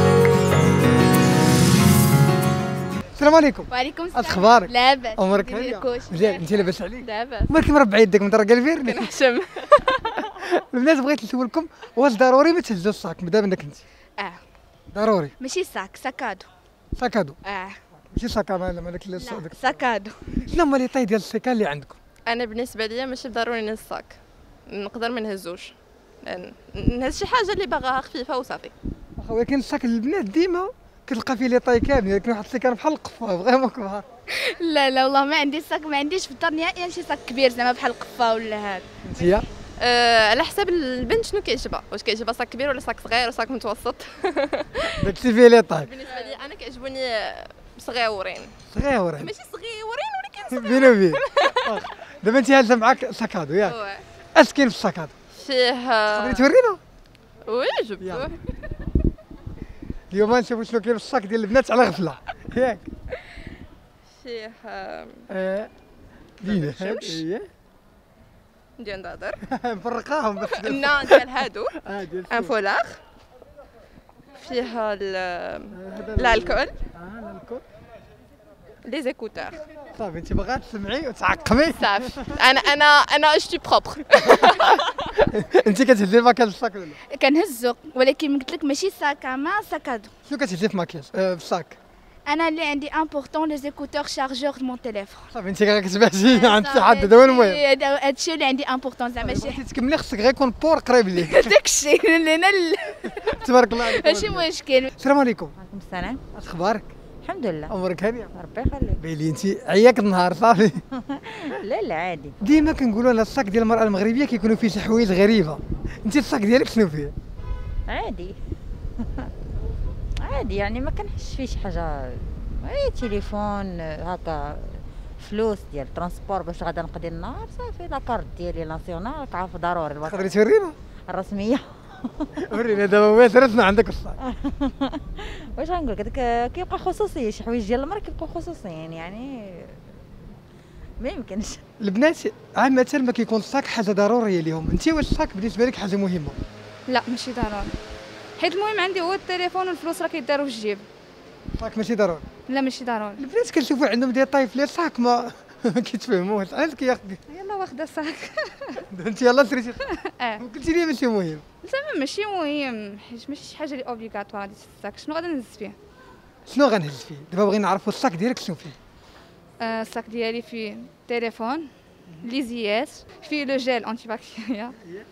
السلام عليكم. وعليكم السلام. أخبارك؟ لاباس امورك مزيان أنت لاباس عليك؟ لاباس مالك مربع يدك من درجة الفير كنحشم. البنات بغيت نسولكم واش ضروري ما تهزوا الساك دابا انك انت. آه. ضروري. ماشي ساك ساكادو. ساكادو. آه. ماشي ساكا مال مالك لا ساكادو. شنو هما لي طاي ديال السيكان اللي عندكم؟ أنا بالنسبة ليا ماشي ضروري نهز الصاك نقدر ما نهزوش. لأن نهز شي حاجة اللي باغاها خفيفة وصافي. واخا ولكن الساك البنات ديما كتلقى فيه لي طاي كاملين لكن واحد السيكان بحال القفه فريمون كبار لا لا والله ما عندي ساك ما عنديش في الدار نهائيا شي ساك كبير زعما بحال القفه ولا هذا انت على حساب البنت شنو كيعجبها. واش كيعجبها صاك كبير ولا صاك صغير ولا صاك متوسط؟ داك الشيء فيه لي طاي بالنسبة لي أنا كيعجبوني صغيورين. صغيور ماشي صغيورين ولكن بينو وبين واخا. دابا انت هازه معاك ساكادو ياك. اش كاين في الساكادو؟ فيه تقدري تورينا؟ وي يلا. جبتوه اليوم نشوفوا شنو كاين في الساك ديال البنات على غفلة. ياك. فيه آه، آه، دينا. ديال نضادر مفرقاهم بس ديال هادو. آه ديال ان. فولاغ. فيه ال- هذا الالكول آه الالكول لي زيكوتور صافي انت باغا تسمعي وتعقمي صافي. أنا أنا أنا جو بروبر انت كتهزي الماكياج في الساك ولا لا؟ كنهزو ولكن قلت لك ماشي ساك ما ساكادو شنو كتهزي في ماكياج؟ آه، في الساك. أنا اللي عندي امبورطون لي زيكوتور شارجور دو مون تيليفون صافي انت كتبعتي عند شي حد هذا هو المهم هادشي اللي عندي امبورطون زعما شي بغيتي تكملي خصك غير يكون بور قريب ليك داكشي لينا تبارك الله عليك ماشي مشكل السلام عليكم عليكم السلام اش أخبارك الحمد لله امورك هانيه ربي يخليك بيلي انت عياك النهار صافي لا لا عادي. ديما كنقولوا ان الساك ديال المرأة المغربية كيكونوا فيه شي حوايج غريبة. انت الساك ديالك شنو فيه؟ عادي. عادي يعني ما كنحش فيه شي حاجة. أي تليفون هكا فلوس ديال ترونسبور باش غادا نقضي النهار صافي لاكارت ديالي ناسيونال كعرف ضروري الوطن تقدري تورينا. الرسمية. ورينا دابا هو درسنا عندك الساك واش غنقول لك؟ كيبقى خصوصيه شي حوايج ديال المراه كيبقاو خصوصيين يعني ما يمكنش. البنات عامة ما كيكون الساك حاجة ضرورية ليهم انت واش الساك بالنسبة لك حاجة مهمة؟ لا ماشي ضروري. حيت المهم عندي هو التليفون والفلوس راه كيداروا في الجيب. الساك ماشي ضروري. لا ماشي ضروري. البنات كنشوفوا عندهم دي طاي في لي ساك ما كيتفهموش علاش كياخذ يلا واخده ساك انت يلاه شريتي آه. قلتي لي ماشي مهم. زعما ماشي مهم حيت ماشي شي حاجة اللي اوبليغاتوار هادي الساك شنو غادي نهز فيه؟ شنو غنهز فيه؟ دابا بغينا نعرفوا الساك ديالك شنو فيه. آه الساك ديالي فيه تليفون ليزيات فيه لو جيل انتي باكتيريا